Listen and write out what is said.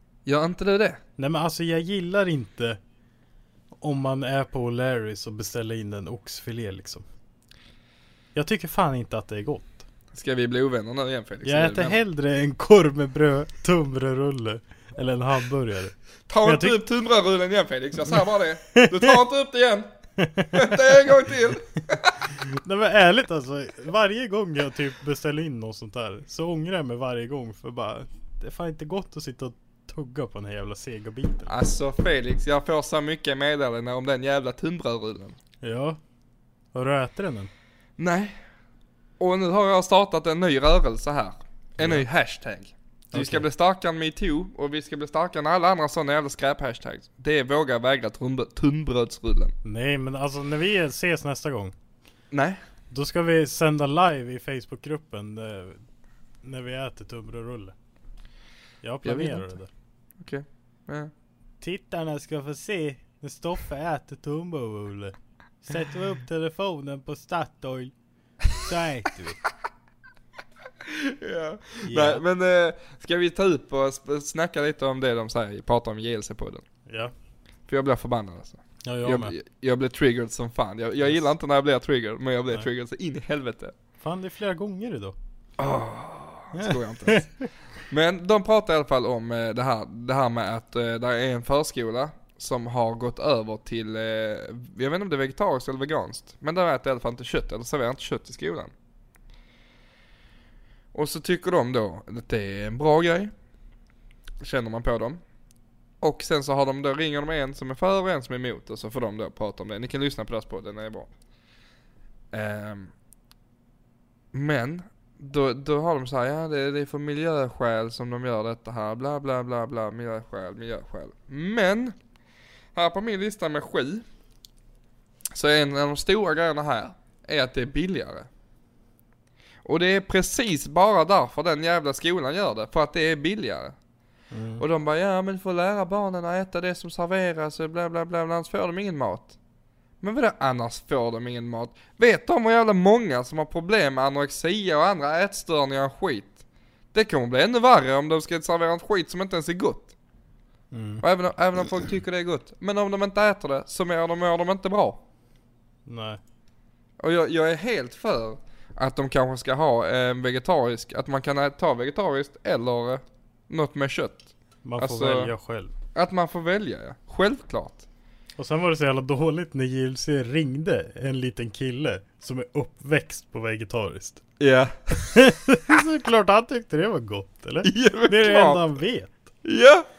Gör inte du det? Nej men alltså jag gillar inte om man är på Larrys och beställer in en oxfilé liksom. Jag tycker fan inte att det är gott. Ska vi bli ovänner nu igen Felix? Jag Är vi äter vänner? hellre en korv med bröd, tunnbrödsrulle Eller en hamburgare. Ta Jag inte tyck- upp tunnbrödsrullen igen Felix, jag säger bara det. Du tar inte upp det igen. Inte en gång till. Nej men ärligt alltså, varje gång jag typ beställer in något sånt där så ångrar jag mig varje gång för bara Det är fan inte gott att sitta och tugga på den här jävla sega biten. Alltså Felix, jag får så mycket meddelanden om den jävla tunnbrödsrullen. Ja. Har du ätit den än? Nej. Och nu har jag startat en ny rörelse här. En ny hashtag. Vi ska Okej. bli starkare än metoo och vi ska bli starkare än alla andra sådana jävla skräphashtags. Det är våga vägra tunnbrö- tunnbrödsrullen. Nej men alltså när vi ses nästa gång Nej. Då ska vi sända live i Facebookgruppen eh, När vi äter tunnbrödsrulle Jag Jag vet planerar inte. det där Okej. Ja. Tittarna ska få se när Stoffe äter tunnbrödsrulle Sätter upp telefonen på Statoil Så äter vi Ja. Ja. Nej, men eh, ska vi ta upp och sp- snacka lite om det de säger, prata om JLC-podden? Ja, För jag blir förbannad alltså. ja jag, Jag, med jag, jag blir triggered som fan. Jag, jag Yes. gillar inte när jag blir triggered, men jag blir Nej. triggered så in i helvete. Fan det är flera gånger idag Ah, Skojar inte ens. Men de pratar i alla fall om eh, det här, det här med att eh, där är en förskola som har gått över till, eh, jag vet inte om det är vegetariskt eller veganskt, men där äter i alla fall inte kött, eller serverar inte kött i skolan. Och så tycker de då att det är en bra grej, känner man på dem. Och sen så har de då, ringer de en som är för och en som är emot och så får de då prata om det. Ni kan lyssna på deras podd, den är bra. Ehm, men då, då har de så här, ja det, det är för miljöskäl som de gör detta här, bla bla bla bla, miljöskäl, miljöskäl. Men, här på min lista med sju, så är en av de stora grejerna här, är att det är billigare. Och det är precis bara därför den jävla skolan gör det, för att det är billigare. Och de bara, ja men för att lära barnen att äta det som serveras, och bla bla bla, bla annars får de ingen mat. Men vadå annars får de ingen mat? Vet de hur jävla många som har problem med anorexia och andra ätstörningar och skit? Det kommer bli ännu värre om de ska servera något skit som inte ens är gott. Och även, om- även om folk tycker det är gott. Men om de inte äter det så mår de, mår de inte bra. Nej Och jag, jag är helt för att de kanske ska ha eh, vegetarisk, att man kan ä- ta vegetariskt eller eh, något med kött. Man får Alltså- välja själv Att man får välja ja. Självklart. Och sen var det så jävla dåligt när JLC ringde en liten kille som är uppväxt på vegetariskt. Ja. Såklart han tyckte det var gott eller? Ja, men Det är det klart. enda han vet. Ja!